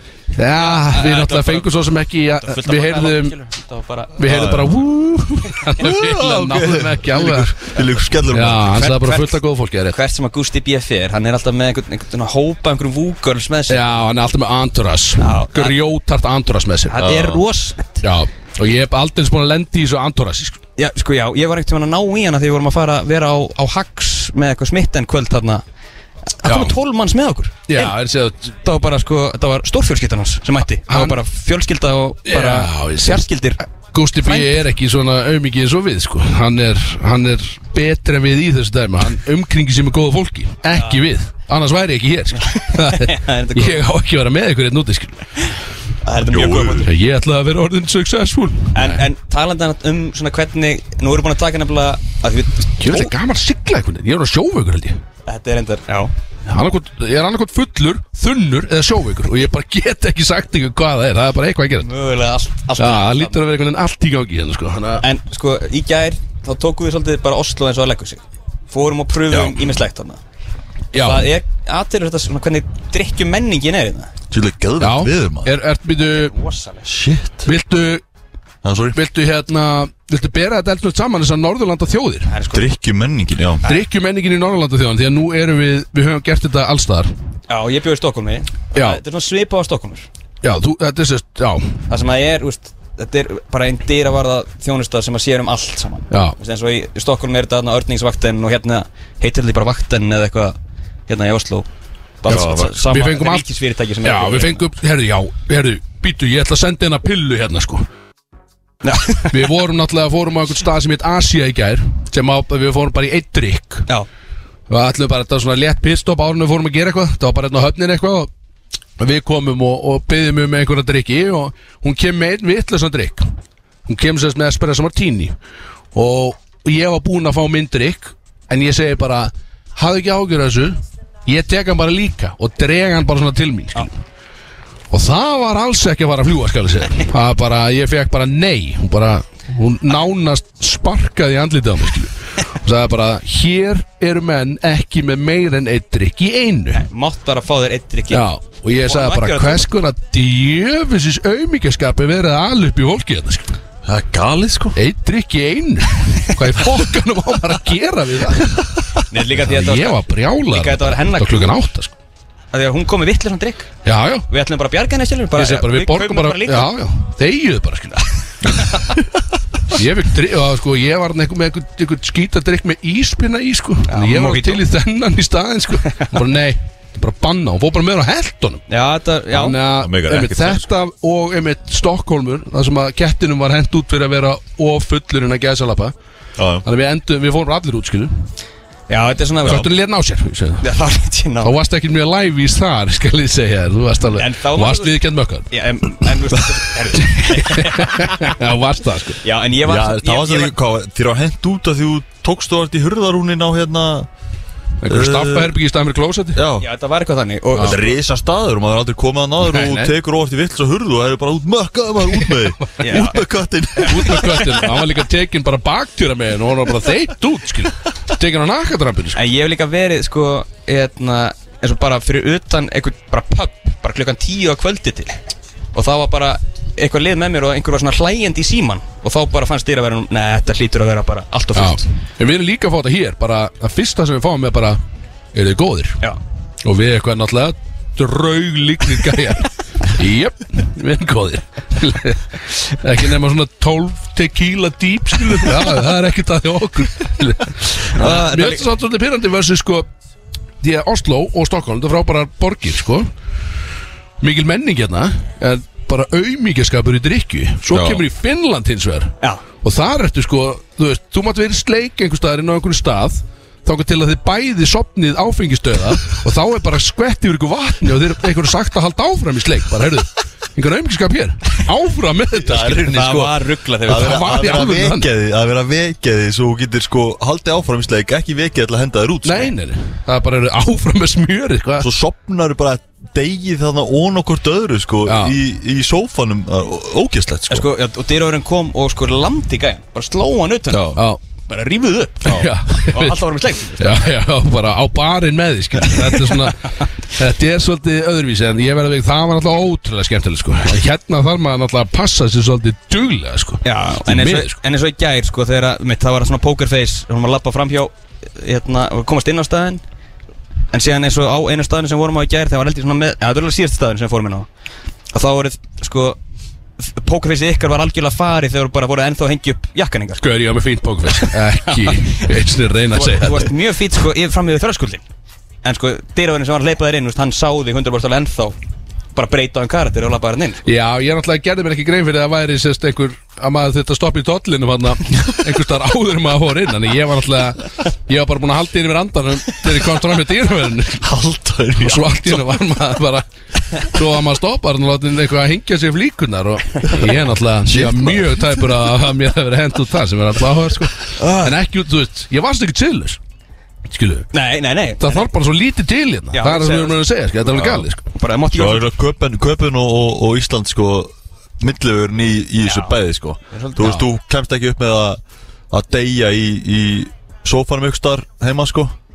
já, við náttúrulega fengum svo sem ekki að, við heyrðum, Það var bara við heyrðum bara "Wú", þannig að við Já, ok. náðum ekki alveg Til ykkur skellur já, maður. hans það er bara Hvert- fullt af góð fólki er rétt Hvert sem að Gusti BF er, hann er alltaf með einhvern, einhvern svona hópa einhverjum vúgörls með sér já, hann er alltaf með Andoras Já. grjótart Andoras með sér Það er rosalegt já, og ég hef aldrei búin að lendi í svo Andoras sko. Já, sko já, ég var ekkert tíma að ná í hana þegar við vorum að fara að vera á, á Hax með eitthvað smitten kvöld þarna Það Já. komu tólf manns með okkur já, er séð að Það var bara sko, það var stórfjölskyldan hans sem mætti Það Hann- var bara fjölskylda og bara Já, ég sé. fjarskyldir Gusti B er ekki svona auðmikið eins og við sko. hann, er, hann er betri en við í þessu dæma hann umkringi sem er góða fólki ekki við, annars væri ég ekki hér þetta sko. er góð. ég á ekki að vera með ykkur einn úti sko. Það er þetta mjög góð punktur. ég ætla að vera orðin successful En, en talandan um svona hvernig, nú erum við búin að taka nefnilega að við, ég er gaman að sigla einhvern veginn, ég er að sjófa ykkur held ég Þetta er endar, já Annarkvort, ég er annarkot fullur, þunnur eða sjóveikur og ég bara get ekki sagt ykkur hvað það er, það er bara eitthvað að gera Mögulega allt, Já, allt það lítur að vera einhvern veginn allt í gangi hérna sko Þannig að- En sko, í gær þá tókum við svolítið bara Oslo eins og að leggja sig Fórum og pröfum ímislegt þarna Já, Það er aðtilur þetta svona hvernig drikkjum menningin er hérna Sýrlega já, geðvægt við maður er, er, býtu, Rosalega Shit viltu Það er sorry Viltu hérna, viltu bera þetta eldnöld saman þessar Norðurlanda þjóðir? Það er sko, Drykju menningin, já Drykkju menningin í Norðurlanda þjóðan því að nú erum við, við höfum gert þetta allstaðar já, ég bjóði í Stokkólmi Já. Þetta er svona svipað á Stokkólmur Já, þú, þetta er sérst, já, Það sem að er, úst, þetta er bara einn dýravarða þjónusta sem að sér um allt saman Já. Þú veist, eins og í, í Stokkólmi er þetta þarna örningsvaktin og hérna heitir þetta bara vaktin eða eitthvað hérna í Oslo Bara Já, s- sama við fengum allt- ríkisfyrirtæki sem hérna. já, við fengum, herðu, já, herðu, býtu, ég ætla að senda hérna pillu hérna sko Já, Við vorum náttúrulega, fórum á einhvern stað sem heit Asia í gær sem á, við fórum bara í eitt drykk já, Við ætlum bara þetta var svona létt pitstop árunum við fórum að gera eitthvað Það var bara hérna á höfnin eitthvað og við komum og, og byggðum um einhverja drikki og hún kem með einn vitlausan drikk Hún kem sérst með espresso martini og ég var búinn að fá minn drikk en ég segi bara hafðu ekki ágjör þessu ég tek hann bara líka og dreg hann bara svona til mín skilur. og það var alls ekki að fara að fljúa skal ég segja það var bara, ég fekk bara nei hún bara, hún nánast sparkaði í andlitið á mig skilur. og sagði bara, hér eru menn ekki með meir en eitt drikk í einu Mátt bara fá þér eitt drikki Já, og ég sagði bara hvers konar djöfisins auðmyggjaskapi verið að upp í fólki þetta sko Það er galið sko Eitt drikk í einu Hvað í fokkanum á maður að gera við það Nei, líka því að þetta Ég var brjálaður. Líka þetta var hennar Það klukkan átta sko Af Því að hún kom með vittlega svona drikk Já, já Við ætlum bara eh, að bjarga henni skilur Ég segi bara við borgum bara, líka Já, já Þegiðu bara skilja Ég fikk drikk Já, sko Ég var neikur með einhvern- einhvern skýta drikk með íspinna í sko já, Ég var mojito. til í þennan í staðin sko Hún Bara nei þetta er Bara banna Og fór bara með á heldunum Já, þetta, já Þannig Það að meikar einmitt, ekkert sko. sens, þetta og einmitt Stokkólmur þar sem að kettinum var hent út fyrir að vera of fullur en að gæðsalapa Já, já. Þannig að við endum, við fórum allir út skilu Já, þetta er svona Köttunni lét ná sér ég segi það. Já, það var lítið ná Þá varst ekki mjög live ís þar skal ég segja þér. Þú varst En alveg, þá þú var- varst viðkjönd mökkar Já, en, en, þú veist, þetta er- Já, varst það sko já, en ég Já, var það var það ég- ég ekki, þér var hent út að því þú tókst og allt í hurðarúnin á hérna Einhverjum Eh, staffaherbyggi í stafnir klósetti Já, Já, þetta var eitthvað þannig Og þetta er risa staður, maður er aldrei komið að náður Sko. Nei, og nei. tekur ofart í vill svo hurðu og það er bara út mökkaði maður út með þig Já. Út með köttin Út með köttin, hann var líka tekin bara baktýra með henn og hann var bara þeitt út skilu Tekin á nakadrampinu sko En ég hef líka verið, sko, hérna eins og bara fyrir utan einhvern bara pub bara klukkan tíu á kvöldi til og það var bara eitthvað lið með mér og einhver var svona hlægjandi í síman og þá bara fannst þér að vera Nei, þetta hlýtur að vera bara allt og Já, fullt en við erum líka að fá þetta hér Bara að fyrsta sem við fáum er bara Eru þið góðir? Já, Og við eitthvað náttúrulega drauglíknir gæjar Jöp, við erum góðir Ekki nema svona 12 tequila deep skilur Já, það er ekkert að því okkur Mér Ah, þetta er finnst líka- það svolítið pyrrandi versus sko Því að Oslo og Stockholm, það frábærar borgir sko Mikil menning hérna En bara auðmíkjaskapur í drikju Svo Já. kemur í Finnland hins vegar já Og þar ertu sko, þú veist, þú mátt verið sleik einhver staðar inn á einhvern stað Þangar til að þið bæði sopnið áfengistöða Og þá er bara skvett yfir ykkur vatni Og þeir einhverju sagt að halda áfram í sleik Bara, heyrðu, einhvern auðmikskap hér Áfram með þetta, Það er skilur. rauninni, Það sko, var ruggla þegar Að það vera- var að í vera alvöru þannig. vekeði, að vera vekeði svo þú getur sko haldið áfram í sleik, ekki vekeði til að henda þér út sko. Nei, nei, nei, það er bara heyrðu, áfram með sko. smjöri hvað? Svo sopnar bara degið þarna ón okkur döðru sko Já. í, í sófanum, ógæslegt En sko. sko, já, og dyrraverinn kom og sko landi gæðan bara sló hann utan Já. Já, bara rífuð upp Já. og alltaf varum við slengt já, já, bara á barinn með því skilur. Þetta er svona, þetta er svolítið öðruvísi En ég verið að veginn, það var náttúrulega ótrúlega skemmtileg sko. En Hérna þarf maður náttúrulega að passa sér svolítið duglega sko. Já, Því en eins, miður, og, sko. en eins og í gær sko þegar að, mitt, það var svona poker face hún var að lappa framhjá hérna, og komast inn á staðinn en síðan eins og á einu staðinu sem vorum á í gær það var heldur svona með, ja, það var alveg síðast staðinu sem við fórum inn á og þá voruð sko poker face ykkar var algjörlega farið þegar bara voruð ennþá að hengja upp jakkan yngar Gauður, ég var með fínt pókerfest Ekki einsni reyna að þú, segja þú þetta varst mjög fýtt sko yfir fram yfir þröskuldin en sko dyrraverinn sem var að leipa þér inn þú veist, hann sáði 100% alveg ennþá bara breyta á en karakter og lappa þér inn sko. Já, ég náttúrulega gerði mér ekki grein fyrir að það væri sérst einhver að maður þetta stoppa í tollinum hann einhver starf áður en maður fór inn Þannig ég var náttúrulega, ég var bara búin að halda inn yfir andanum þegar ég kom fram með dýrverðinu Halda þér í og svo allt í hennu var maður bara svo var maður stoppar og látið einhver að hingja sér flíkunar og ég er náttúrulega ég var mjög tæpur að að mér hefur verið hend út það sem er alltaf áhör sko. en ekki út, þú veist, ég varst ekki chillus skilu, nei, nei, nei það þarf bara svo lítið til hérna, Já, það er það sem við erum segðu. að segja sko. þetta er alveg galið, sko. bara það mátti Svo ekki er það köpen, köpen og, og, og Ísland sko millivörn í, í þessu bæði sko Þú veist, þú kemst ekki upp með að að deyja í, í sófanum ykkur star heima sko